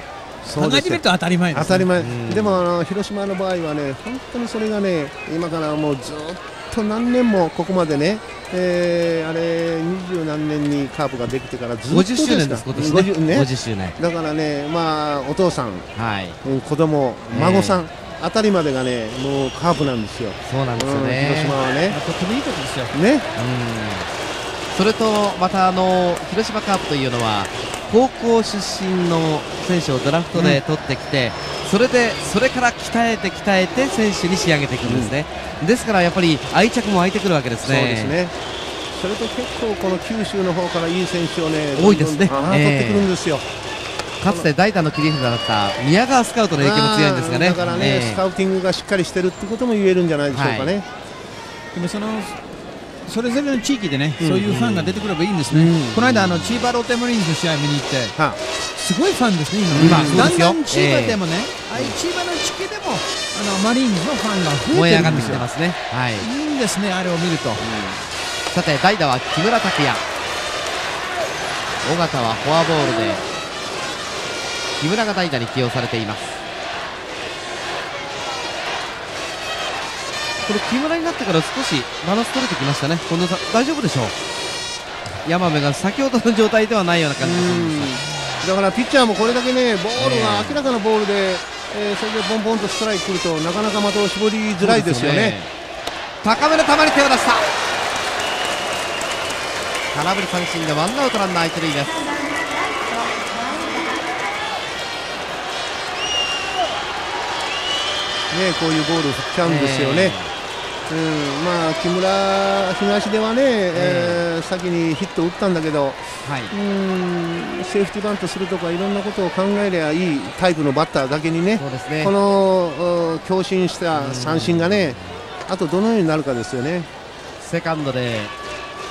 考えてみると当たり前当たり前、でもあの広島の場合はね、本当にそれがね、今からもうずっと何年もここまでね、えー、あれ、二十何年にカープができてからずっと50周年です、今年ね 50, ね50周年だからね、まあ、お父さん、はい、子供孫さん、えーあたりまでがねもうカープなんですよ。そうなんですよね。広島はね。とてもいいことですよ。ね。うん。それとまたあの広島カープというのは高校出身の選手をドラフトで取ってきて、うん、それでそれから鍛えて鍛えて選手に仕上げていくんですね、うん、ですからやっぱり愛着も湧いてくるわけですね。そうですね。それと結構この九州の方からいい選手をね多いですね、取ってくるんですよ。かつて代打の切り札だった宮川スカウトの影響も強いんですがね。だからね、えー、スカウティングがしっかりしてるってことも言えるんじゃないでしょうかね、はい、でもそのそれぞれの地域でね、うん、そういうファンが出てくればいいんですね、うん、この間あの千葉ロッテマリーンズの試合見に行って、はすごいファンですね今、今だんだん千葉でもね、えー、千葉の地区でもあのマリーンズのファンが増えてるんですよ。ますね、はい、いいんですねあれを見ると、うん、さて代打は木村拓哉。尾形はフォアボールで木村が代打に起用されていますこれ木村になってから少しバランス取れてきましたね。近藤さん大丈夫でしょう？山部が先ほどの状態ではないような感じだからピッチャーもこれだけねボールが明らかなボールで、えー、それでボンボンとストライクくるとなかなか的を絞りづらいですよね、ね、高めの球に手を出した。空振り三振でワンアウトランナー一塁です。ね、こういうボール振っちゃうんですよね。うん、まあ木村東ではね、えー、先にヒット打ったんだけど、はい、うんセーフティーバントするとかいろんなことを考えりゃいいタイプのバッターだけにね、ね。この強振した三振がね、あとどのようになるかですよね。セカンドで